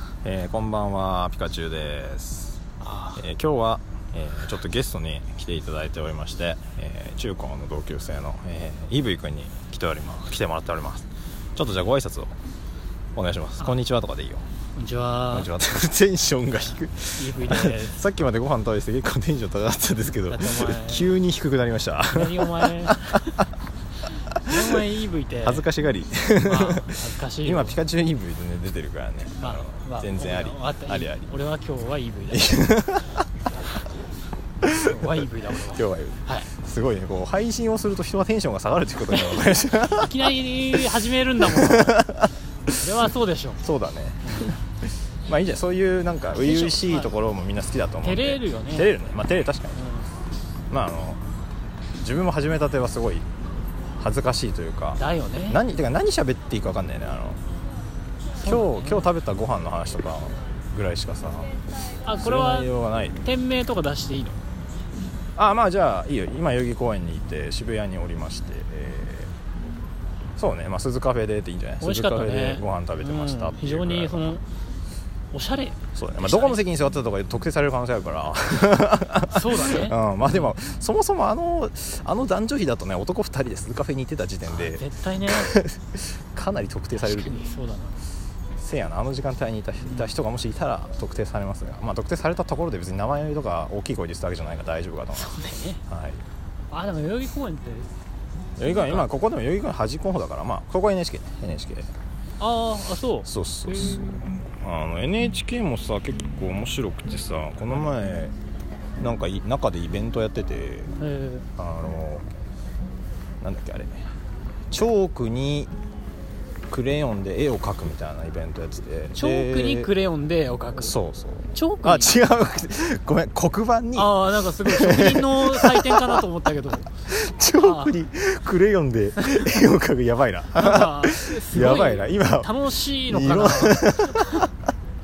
えーこんばんはピカチュウです、あえー今日は、えーちょっとゲストに来ていただいておりまして、えー中高の同級生の、えーイーブイ君に来ております来てもらっておりますちょっとじゃあご挨拶をお願いしますあこんにちはとかでいいよこんにちこは。んにちはテンションが低い EV です。さっきまでご飯食べてて結構テンション高かったんですけどだってお前急に低くなりま した何お前。お前 EV って。恥ずかしがりまあ恥ずかしいよ。 今ピカチュウイーブイでね出てるからね、まああのまあ全然ありわかったありあり俺は今日は EV だ。今日は EV だ俺今日は。ははい。すごいねこう配信をすると人はテンションが下がるということが分かりましたいきなり始めるんだもん。それはそうでしょ。 そうだねまあいいじゃんそういうなんか初々しいところもみんな好きだと思うんで照れるよね照れるねまあ照れる確かにうまああの自分も始めたてはすごい恥ずかしいというかんだよね。何てか何喋っていいか分かんないねあの今日今日食べたご飯の話とかぐらいしかさあすこるれは内容がない店名とか出していいの。あまあじゃあいいよ今代々木公園にいて渋谷におりまして、えーそうね、まあ、鈴カフェでっていいんじゃない美味しかった鈴カフェねで。ご飯食べてましたうっんて非いうぐ常らいにそのおしゃれ。そうだね、まあ、どこの席に座ってたとか特定される可能性あるか そうだね。ら、うん、まあでもそもそもあのあの男女比だとね男2人で鈴カフェに行ってた時点で絶対ね かなり特定される確かにそうだなせやなあの時間帯にいたいた人がもしいたら特定されますが、まあ、特定されたところで別に名前とか大きい声で言ってたわけじゃないから大丈夫かと思そうだよねう、はい、あでも代々木公園って代々木公園今ここでも代々木公園端っこの方だからまあここは NHK ね NHK あーあそうそうそうそうへあの NHK もさ結構面白くてさこの前なんかい中でイベントやっててえあのなんだっけあれチョークにクレヨンで絵を描くみたいなイベントやっててー、チョークにクレヨンで絵を描くそうそうチョークにあ違う ごめん黒板にああなんかすごい職人の祭典かなと思ったけどなんチョークにクレヨンで絵を描くやばいなかす ごやばいな今楽しいのかな